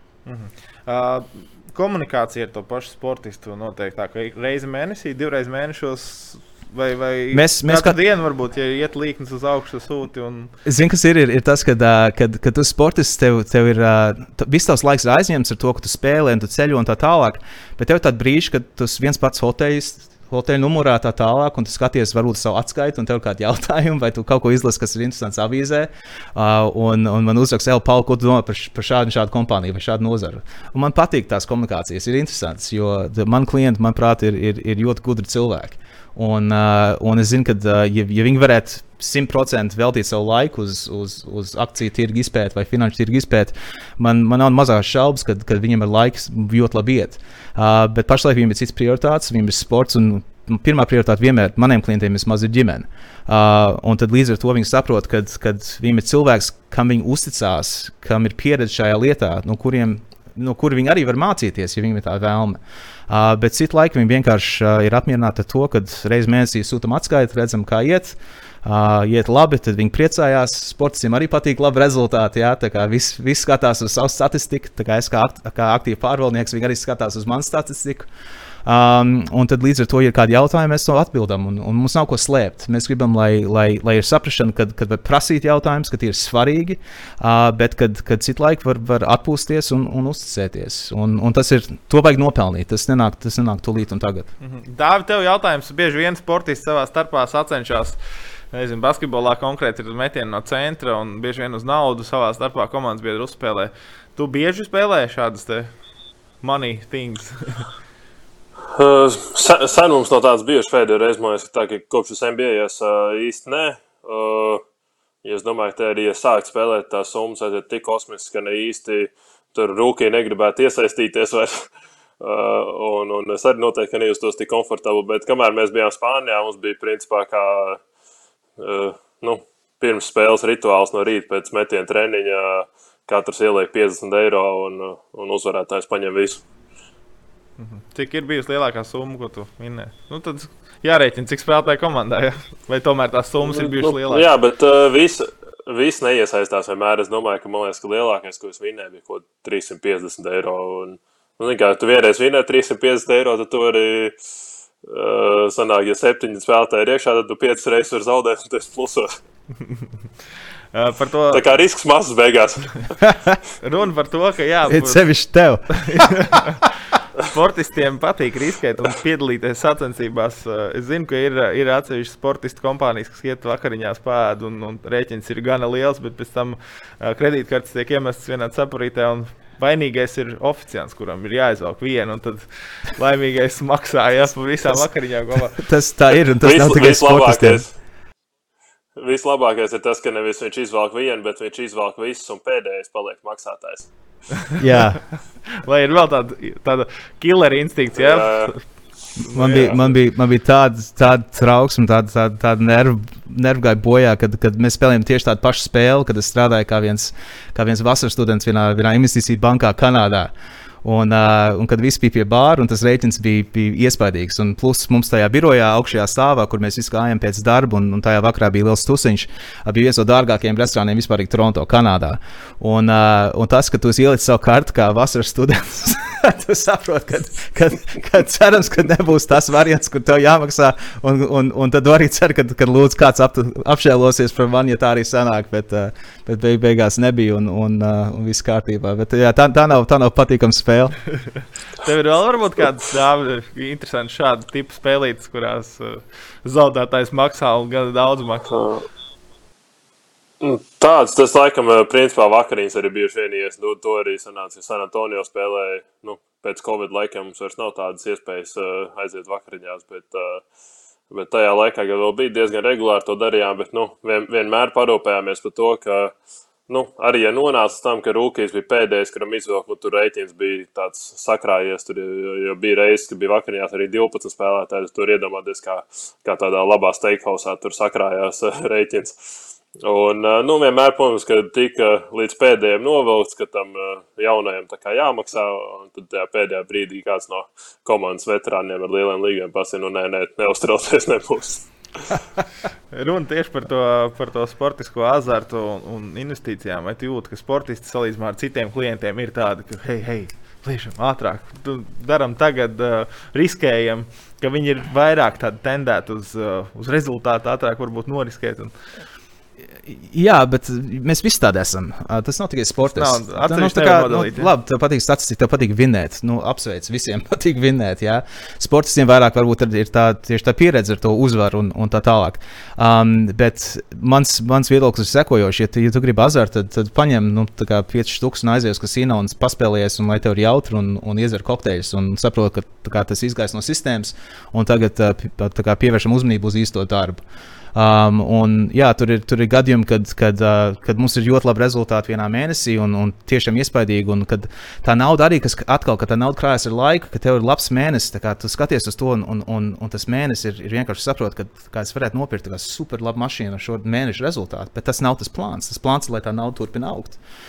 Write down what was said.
Uh -huh. uh, komunikācija ar to pašu sportistu noteikti tā, ka reizi mēnesī, divreiz mēnešos Vai, vai mēs, mēs katru dienu, varbūt, ja iet līknes uz augšu, sūti. Un... Zini, kas ir, ir, ir tas, ka, uh, kad, kad tu sportists, tev, tev ir viss tavs laiks aizņemts ar to, ka tu spēlē, un tu ceļo un tā tālāk. Bet tev ir tāds brīdis, kad tu viens pats hoteļs hoteļa numurā tā tālāk, un tu skaties, varbūt savu atskaitu, un tev ir kādi jautājumi, vai tu kaut ko izlasi, kas ir interesants avīzē. Uh, un, un man uzraksta, Elu, Paul, ko tu domā par, par šādu, šādu kompāniju vai šādu nozaru. Un man patīk tās komunikācijas, ir interesantas, jo man klienti, manuprāt, ir, ir, ir ļoti gudri cilvēki. Un, uh, un es zinu, ka, uh, ja, ja viņi varētu 100% veltīt savu laiku uz, uz, uz akciju tirgu izpēti vai finanšu tirgu izpēti, man, man nav mazās šaubas, ka, ka viņiem ir laiks ļoti labi iet. Uh, bet pašlaik viņiem ir cits prioritātes, viņiem ir sports. Pirmā prioritāte vienmēr maniem klientiem vismaz ir ģimene. Uh, un tad līdz ar to viņi saprot, ka viņiem ir cilvēks, kam viņi uzticās, kam ir pieredze šajā lietā, no kuriem no kura viņi arī var mācīties, ja viņiem ir tā vēlme. Uh, bet citu laiku viņi vienkārši uh, ir apmierināti ar to, ka reizē mēnesī sūtām atskaiti, redzam, kā iet. Uh, iet labi, tad viņi priecājās. Sportistiem arī patīk labi rezultāti. Jā, tā kā viss vis skatās uz savu statistiku, tā kā es kā, akt, kā aktīvs pārvaldnieks, viņi arī skatās uz manu statistiku. Uh, Um, un tad līdz ar to, ja ir kādi jautājumi, mēs to atbildam. Un, un mums nav ko slēpt. Mēs gribam, lai, lai, lai ir saprāšana, kad, kad var prasīt jautājumus, ka tie ir svarīgi, uh, bet kad, kad citu laiku var, var atpūsties un, un uzticēties. Un, un tas ir, to vajag nopelnīt. Tas nenāk, tas nenāk tūlīt un tagad. -hmm. Dāvi, tev jautājums. Bieži vien sportisti savā starpā sacenšas nezinu, basketbolā konkrēti ir metieni no centra un bieži vien uz naudu savā starpā komandas biedru uzspēlē. Tu bieži spēlē šādas money things. Uh, sen mums no tādas bijušas pēdējā reizē, man liekas, tā, ka kopš es NBA es uh, īsti nē. Uh, ja es domāju, ka arī ja sākt spēlēt tās summas, ir tik kosmisks, ka ne īsti tur rūkīgi negribētu iesaistīties. Vai, uh, un, un es arī noteikti nejustos tik komfortabli, bet kamēr mēs bijām Spānijā, mums bija principā kā uh, nu, pirms spēles rituāls no rīta pēc metiena treniņa. Katrs ieliek 50 eiro un, un uzvarētājs paņem visu. Mhm. Cik ir bijusi lielākā summa, ko tu minēji? Nu, tad jārēķina, cik spēlētāji komandā. Ja? Vai tomēr tās summas ir bijušas Nu, lielākas? Jā, bet uh, viss vis neiesaistās vienmēr. Es domāju, ka, liekas, ka lielākais, ko es vinēju, bija kaut 350 eiro. Un, nu, kā tu vienreiz vinēji 350 eiro, tad tu arī, uh, sanāk, ja septiņi spēlētāji ir iekšā, tad tu piecas reizes vari zaudēt, un tas plusos. Uh, par to Tā kā risks mazs beigās. runa par to, ka jā, Ir sevišķi tev. sportistiem patīk riskēt un piedalīties sacensībās. Uh, Es zinu, ka ir, ir atsevišķas sportistu kompānijas, kas iet vakariņās pēd, un, un rēķins ir gana liels, bet pēc tam uh, kredītkartes tiek iemestas vienā saprītē. Vainīgais ir oficiāls, kuram ir jāizvelk viena, un tad laimīgais maksā jā, par visām vakariņām. kopā. Tas tā ir, un tas Vis- nav tikai sportistiem. vislabākais. Vislabākais ir tas, ka nevis viņš izvelk vienu, bet viņš izvelk visus, un pēdējais paliek maksātājs. Jā, Lai ir vēl tāda, tāda killer instinkts, jā. Jā. man bija, man bija, man bija tāda, tāda trauksme, tāda, tāda, tāda nervu, nervu gāja bojā, kad, kad mēs spēlējām tieši tādu pašu spēli, kad es strādāju kā viens, kā viens vasaras students vienā, vienā investīciju bankā Kanādā. Un, uh, un kad viss bija pie bāra, tas rēķins bija, bija iespaidīgs. Un plus mums tajā birojā, augšējā stāvā, kur mēs visi gājām pēc darba, un, un tajā vakarā bija liels tusiņš, bija viens no dārgākajiem restorāniem vispār Toronto, Kanādā. Un, uh, un tas, ka tu ielicis savu kartu kā vasaras students, tu saproti, ka, ka, ka cerams, ka nebūs tas variants, kur tev jāmaksā. Un, un, un tad arī cer, ka, ka lūdzu kāds ap, apšēlosies par mani, ja tā arī sanāk. Bet, bet beig, beigās nebija un, un, un viss kārtībā. Bet, jā, tā, tā, nav, tā nav patīkama spēle. Tev ir vēl varbūt kādas tādas interesantas šāda tipa spēlītas, kurās uh, zaudētājs maksā un gan daudz maksā. Nu, Tāds, tas laikam, eh, principā vakariņas arī bijuši vienies. Nu, to arī sanāca, ja San Antonio spēlēja. Nu, pēc Covid laikam mums vairs nav tādas iespējas uh, aiziet vakariņās, bet, uh, bet tajā laikā, kad vēl bija diezgan regulāri to darījām, bet nu, vien, vienmēr parūpējāmies par to, ka nu, arī ja nonāca tam, ka Rūkīs bija pēdējais, kuram izvilka, nu, tur rēķins bija tāds sakrājies, tur jo, jo bija reizes, ka bija vakariņās arī 12 spēlētāji, tur iedomāties, kā, kā tādā labā steakhousā tur sakrājās eh, rēķins. Un, eh, nu, vienmēr, protams, kad tika līdz pēdējiem novilkts, ka tam eh, jaunajam jāmaksā, un tad tajā pēdējā brīdī kāds no komandas veterāniem ar lieliem līgumiem pasaka, nu, nē, nē, neuztraucies, nebūs. Runa tieši par to, par to sportisko azartu un, un investīcijām. Vai jūti, ka sportisti salīdzinājumā ar citiem klientiem ir tādi, ka, hei, hei, pliešam, ātrāk, darām tagad, uh, riskējam, ka viņi ir vairāk tendēti uz, uh, uz rezultātu, ātrāk varbūt noriskēt. Un, Jā, bet mēs visi tādi esam. Uh, Tas nav tikai sports. Nav, Tā atsevišķi tā nevar kā, nu, labi, tev patīk statistika, tev patīk vinēt. Nu, apsveic, visiem patīk vinēt. Jā. Sportistiem vairāk varbūt ir- tā, tieši tā pieredze ar to uzvaru un, un tā tālāk. Um, bet mans, mans viedoklis ir sekojošs. Ja tu, ja tu gribi azartu, tad, tad paņem nu, 5 stūkus un aizies uz kasino un paspēlējies, un lai tev ir jautri un, un iedzer kokteļus. Un saproti, ka tā kā, tas izgājis no sistēmas, un tagad uh, tā kā, pievēršam uzmanību uz īsto darbu. Um, un, jā, tur ir, tur ir gadījumi, kad, kad, uh, kad mums ir ļoti labi rezultāti vienā mēnesī, un, un tiešām iespaidīgi. Un kad tā nauda arī, kas atkal, ka tā nauda krājas ar laiku, ka tev ir labs mēnesis, kā tu skaties uz to, un, un, un, un tas mēnesis ir, ir vienkārši saprot, ka kā es varētu nopirkt tā kā super labu mašīnu ar šo mēnešu rezultātu. Bet tas nav tas plāns. Tas plāns ir, lai tā nauda turpina augt.